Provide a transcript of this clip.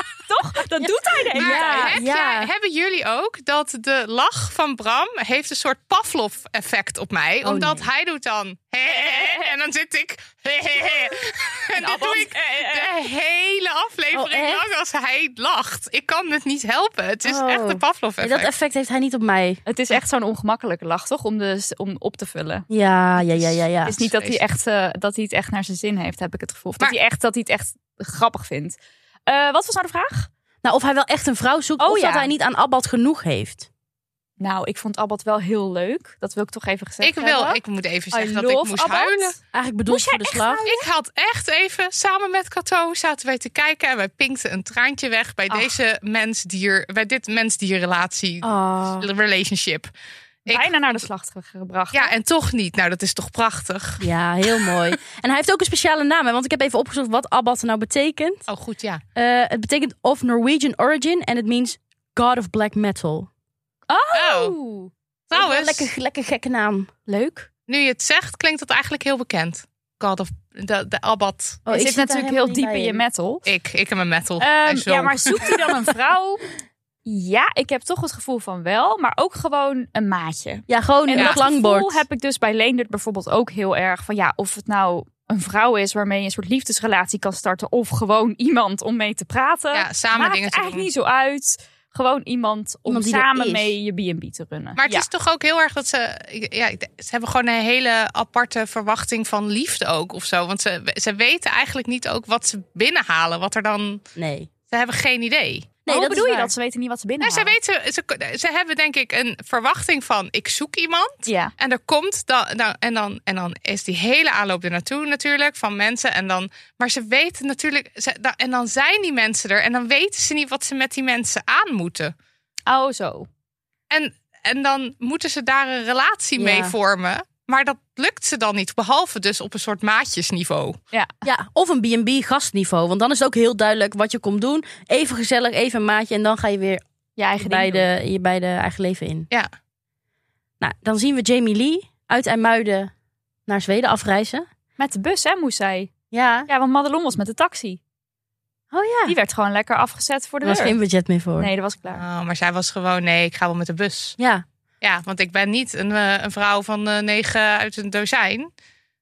toch? Dat doet hij de hele Maar tijd. heb ja. jij- hebben jullie ook dat de lach van Bram heeft een soort Pavlov-effect op mij? Oh, omdat nee. hij doet dan... en dan zit ik... en dit doe ik de hele aflevering Oh, echt? lang als hij lacht. Ik kan het niet helpen. Het is Oh. echt de Ja, dat Pavlov-effect. effect heeft hij niet op mij. Het is echt zo'n ongemakkelijke lach, toch? Om, de, om op te vullen. Ja, ja, ja, ja. ja. het is niet dat hij, echt, eh, dat hij het echt naar zijn zin heeft, heb ik het gevoel. Of Maar- dat, hij echt, dat hij het echt grappig vindt. Eh, wat was nou de vraag? Nou, of hij wel echt een vrouw zoekt, Oh, of dat ja. hij niet aan Abbad genoeg heeft. Nou, ik vond Abbott wel heel leuk. Dat wil ik toch even gezegd Ik wil, hebben. ik moet even I zeggen dat ik love moest Abbott. huilen. Eigenlijk bedoeld Moest voor jij de echt slag. Ik had echt even samen met Cato zaten wij te kijken en wij pinkten een traantje weg bij Ach. deze mens-dier, bij dit mens-dierrelatie, Ah. relationship. Ik- Oh. Bijna naar de slacht ge- gebracht. Ja, en toch niet. Nou, dat is toch prachtig. Ja, heel mooi. En hij heeft ook een speciale naam, hè, want ik heb even opgezocht wat Abbad nou betekent. Oh, goed, ja. Eh, het betekent of Norwegian origin en het means God of Black Metal. Oh, Oeh, trouwens, Lekker, lekker gekke naam. leuk. nu je het zegt, klinkt dat eigenlijk heel bekend. God of de, de Abbat. Oh, je ik zit daar helemaal natuurlijk heel niet diep in bij je metal. Ik, ik en mijn metal. Ehm, en zo. ja, maar zoekt hij dan een vrouw? Ja, ik heb toch het gevoel van wel, maar ook gewoon een maatje. Ja, gewoon En een dat gevoel slangbord. heb ik dus bij Leendert bijvoorbeeld ook heel erg van ja, of het nou een vrouw is waarmee je een soort liefdesrelatie kan starten of gewoon iemand om mee te praten. Ja, samen Maakt dingen te eigenlijk doen. niet zo uit. Gewoon iemand om Iemand die er samen is. mee je B&B te runnen. Maar het Ja. is toch ook heel erg dat ze. ik- Ja, ik- ze hebben gewoon een hele aparte verwachting van liefde ook of zo. Want ze, ze weten eigenlijk niet ook wat ze binnenhalen. Wat er dan. Nee. Ze hebben geen idee. Nee, hoe dat bedoel is je waar. dat? Ze weten niet wat ze binnen Nou, ze, weten, ze, ze hebben denk ik een verwachting van ik zoek iemand. Ja. En er komt dan, nou, en dan, en dan is die hele aanloop ernaartoe natuurlijk van mensen. En dan, maar ze weten natuurlijk, ze, da- en dan zijn die mensen er en dan weten ze niet wat ze met die mensen aan moeten. Oh, zo. En, en dan moeten ze daar een relatie Ja. mee vormen. Maar dat lukt ze dan niet, behalve dus op een soort maatjesniveau. Ja. Ja, of een B&B gastniveau. Want dan is het ook heel duidelijk wat je komt doen. Even gezellig, even een maatje. En dan ga je weer Je eigen bij ding doen. de, je bij de eigen leven in. Ja. Nou, dan zien we Jamie Lee uit IJmuiden naar Zweden afreizen. Met de bus, hè, moest zij. Ja. Ja, want Madelon was met de taxi. Oh ja. Die werd gewoon lekker afgezet voor de Er was deur. geen budget meer voor. Nee, dat was klaar. Oh, maar zij was gewoon, nee, ik ga wel met de bus. Ja. Ja, want ik ben niet een, eh, een vrouw van eh, negen uit een dozijn.